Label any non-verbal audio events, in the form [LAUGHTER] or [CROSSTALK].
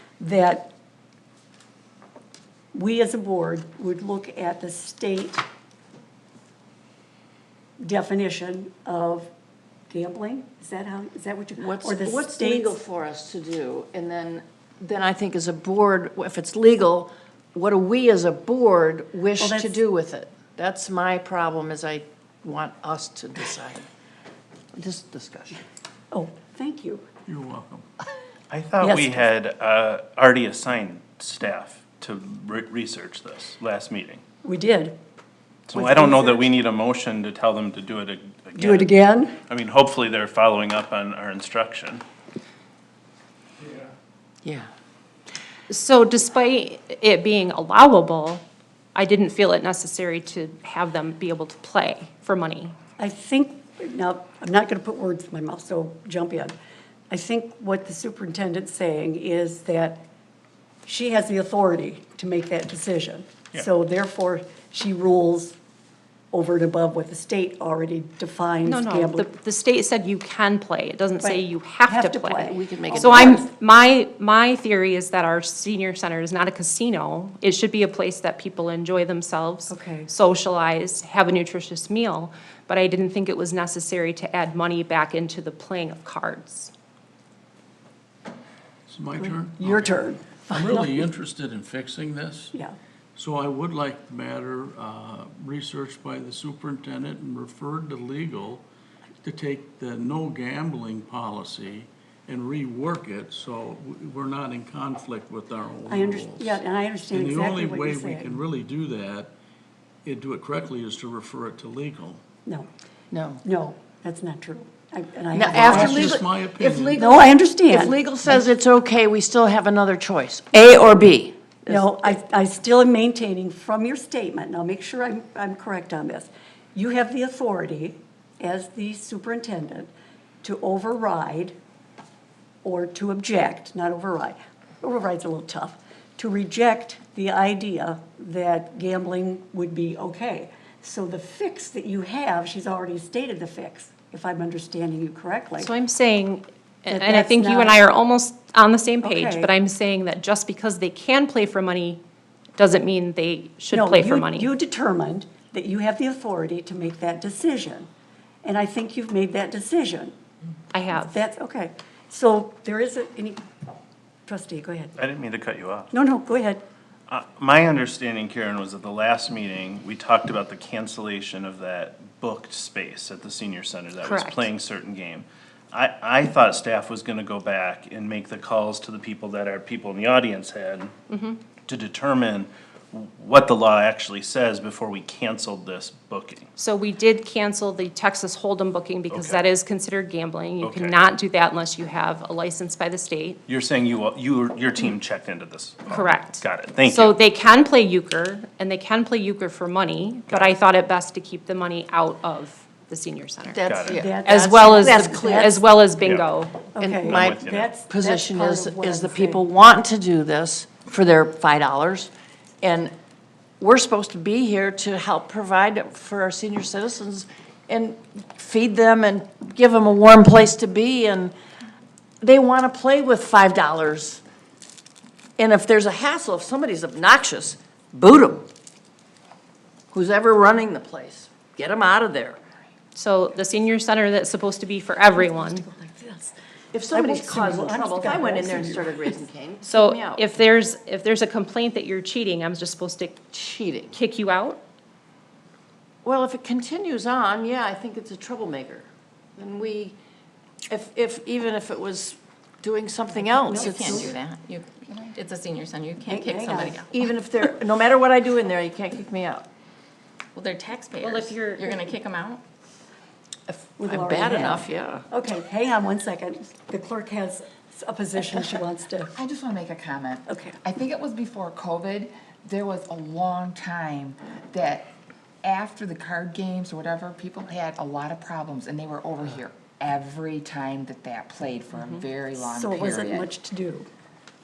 That we as a board would look at the state definition of gambling? Is that how, is that what you? What's, or the what's state's- legal for us to do? And then, then I think as a board, if it's legal, what do we as a board wish Well, to that's- do with it? That's my problem, is I want us to decide this discussion. Oh, thank you. You're welcome. [LAUGHS] I thought we Yes. had uh, already assigned staff to re- research this last meeting. We did. So With I don't know that we research. need a motion to tell them to do it ag- Do it again? I mean, hopefully they're following up on our instruction. Yeah. So despite it being allowable, I didn't feel it necessary to have them be able to play for money. I think, now, I'm not going to put words in my mouth, so jump in. I think what the superintendent's saying is that she has the authority to make that decision. So therefore, she rules over and above what the state already defines No, no, the, gambling. the state said you can play, it doesn't say Right. you have to play. We can make it So I'm, my, my theory is that our senior center is not a casino. It should be a place that people enjoy themselves. Okay. Socialize, have a nutritious meal, but I didn't think it was necessary to add money back into the playing of cards. It's my turn? Oh. Your turn, I'm really interested in fixing this, yeah. so I would like the matter uh, researched by the superintendent and referred to legal to take the no gambling policy and rework it so w- we're not in conflict with our own I under, rules. yeah, and I understand And the exactly only what you're way we can saying. really do that, and do it correctly, is to refer it to legal. No, No. no, that's not true. I- And I. Now, that's after just legal. my if opinion. legal- No, I understand. If legal says it's okay, we still have another choice, A or B. No, I, I still am maintaining from your statement, and I'll make sure I'm, I'm correct on this. You have the authority as the superintendent to override or to object, not override. Override's a little tough. To reject the idea that gambling would be okay. So the fix that you have, she's already stated the fix, if I'm understanding you correctly. So I'm saying, That and I think that's you and not- I are almost on the same page, Okay. but I'm saying that just because they can play for money doesn't mean they should No, play for you- money. You determined that you have the authority to make that decision, and I think you've made that decision. I have. That's, okay. So there is a, any, trustee, go ahead. I didn't mean to cut you off. No, no, go ahead. Uh, My understanding, Karen, was at the last meeting, we talked about the cancellation of that booked space at the senior center that was Correct. playing certain game. I, I thought staff was gonna go back and make the calls to the people that our people in the audience had to determine what the law actually says before we canceled this booking. So we did cancel the Texas Hold'em booking because Okay. that is considered gambling. You Okay. cannot do that unless you have a license by the state. You're saying you, you, your team checked into this? Correct. Got it, thank you. So they can play euchre, and they can play euchre for money, but I thought it best to keep the money out of the senior center. That's, Got it. yeah. That- As well as, That's the- clear. as well as bingo. and- Okay. my with you now. That's- that's position part is, of what is the I'm saying. people want to do this for their five dollars. And we're supposed to be here to help provide for our senior citizens and feed them and give them a warm place to be and they want to play with five dollars. And if there's a hassle, if somebody's obnoxious, boot them. Who's ever running the place, get them out of there. So the senior center that's supposed to be for everyone. Like this. If somebody's sue you. causing I'm trouble, if I gonna went in there sue and you. started raising [LAUGHS] cane, kick me So out. if there's, if there's a complaint that you're cheating, I'm just supposed to cheating. kick you out? Well, if it continues on, yeah, I think it's a troublemaker. Then we, if, if, even if it was doing something else, You can't do it's, that. You, it's a senior center. You can't Hang- kick hang somebody on. out. even if they're, no matter what I do in there, you can't kick me out. Well, they're taxpayers. you're- You're gonna kick them out? If We've I'm already bad had. enough, yeah. Okay, hang on one second. The clerk has a position she wants to. I just want to make a comment. Okay. I think it was before COVID, there was a long time that after the card games or whatever, people had a lot of problems and they were over here every time that that played for a very long Mm-hmm. So it wasn't period. much to do.